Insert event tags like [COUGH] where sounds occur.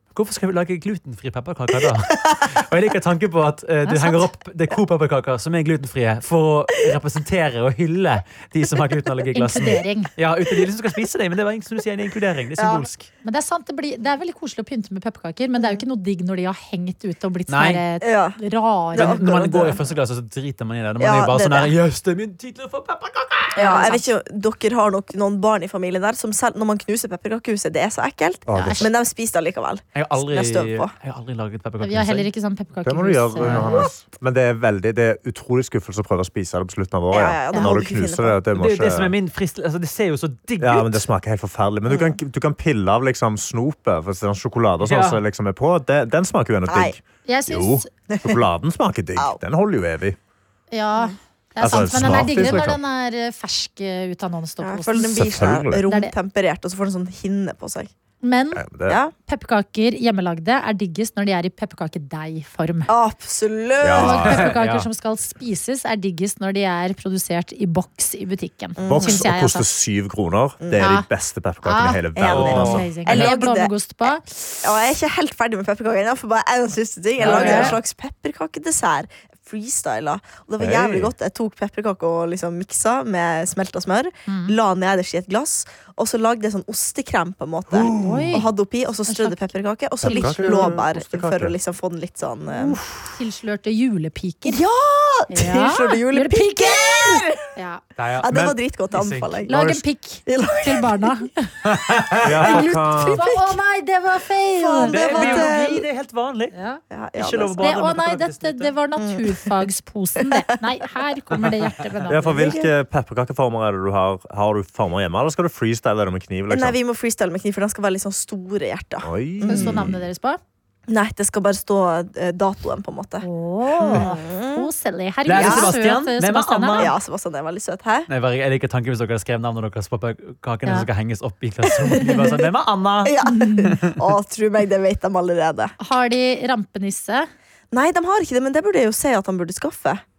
Hvorfor skal vi lage glutenfrie pepperkaker da? Og jeg liker tanken på at eh, du Det er sant. henger opp det er Coop-pepperkaker som er glutenfrie, for å representere og hylle de som har glutenallergi i klassen. Inkludering. Ja, uten de som skal spise det, men det var som du sier, en inkludering. Det er symbolsk. Men det er sant, det, blir, det er veldig koselig å pynte med pepperkaker, men det er jo ikke noe digg når de har hengt ute og blitt Nei. sånn her, eh, Ja. rare. Ja. Men når man akkurat går i det. første klasse, så driter man i det. Man Ja, er jo bare det er sånn her det. Jøss, det er min tid til å få pepperkake! Ja, jeg vet ikke, Dere har nok noen barn i familien der som selv når man knuser pepperkakehuset, det er så ekkelt. Ja, det er Men de spiser det allikevel. Jeg har aldri, Det er støv jeg på. har aldri laget Vi har heller pepperkaker. ikke sånn Det må du gjøre, pepperkakehus. eh, Johannes. Men det er veldig, det er utrolig skuffelse å prøve å spise det på slutten av året. Ja, ja, ja, det må Når du du ikke knuser det. finne Det, Det må er jo det som er ikke... min frist... Altså, det ser jo så digg Ja, men ut! det smaker helt forferdelig. Men du kan, du kan pille av liksom snopet. For sånn sjokolade og sånn Ja. som liksom er på, det, den smaker jo ennå Nei. digg. Jeg Jo, syns sjokoladen smaker digg. Au. Den holder jo evig. Ja, det er Altså, sant, men den er smaken, diggere når liksom. den er eh, fersk eh, ut av Ja, jeg Nonstop-osten. føler den blir sånn Selvfølgelig. romtemperert, og så får den sånn hinne på seg. Men Ja, men det- Ja, pepperkaker hjemmelagde er diggest når de er i pepperkakedeigform. Ah, Og Absolutt! Ja. pepperkaker Ja. som skal spises, er diggest når de er produsert i boks i butikken. Mm. Boks Synes jeg, og koster altså. syv kroner. Det er Ja. de beste Ah. pepperkakene i hele verden. enig. altså. Amazing. Jeg Jeg lagde- blåmuggost på. Ja, jeg er ikke helt ferdig med pepperkaker ennå, for bare en siste ting. Jeg Ja, lagde ja. en slags pepperkakedessert. Freestyla. Og det var Hey. jævlig godt. Jeg tok pepperkaker og liksom miksa med smelta smør. La nederst i et glass, og så lagde jeg sånn ostekrem på en måte. Oi. Og hadde oppi, og så strødde pepperkake, og så litt Oh. Pepperkake, blåbær ostekake. for å liksom få den litt sånn eh, Tilslørte [LAUGHS] julepiker. Ja! Ja, Tilslørte julepiker! Ja. Nei, Ja, det Men- var dritgodt. Det anbefaler [LAUGHS] jeg. Lag en pikk til barna. [LAUGHS] Ja, for Å hva- nei, det var feil! Faen, det, det er var biologi, til- det er helt vanlig. Ja. Ja, ja, Ikke lov å det- bade Det, å med nei, pepperkaker dette, det Mm. var naturfagsposen, det. Nei, her kommer det [LAUGHS] hjertet med ja, for navn. hvilke pepperkakeformer er det du har? Har du former hjemme, eller skal du freestyle det med kniv? Nei, liksom? vi må freestyle med kniv, for de skal være litt sånn store hjerter. Oi. Skal det stå navnet deres på? Nei, det skal bare stå eh, datoen, på en måte. Åh, koselig. Herregud, Det er så søt, Sebastian. eh, Hvem er Sebastian Anna? er. Ja, Sebastian, det er veldig søt. Hæ? [LAUGHS] Nei, bare- jeg liker tanken hvis dere hadde skrevet navnet deres på pepperkakene Ja. som skal henges opp i klasserommet. De bare Sånn, Hvem er Anna? Ja. Å, tro meg, det vet de allerede. Har de rampenisse? Nei, de har ikke det, men det burde jeg jo si at han burde skaffe.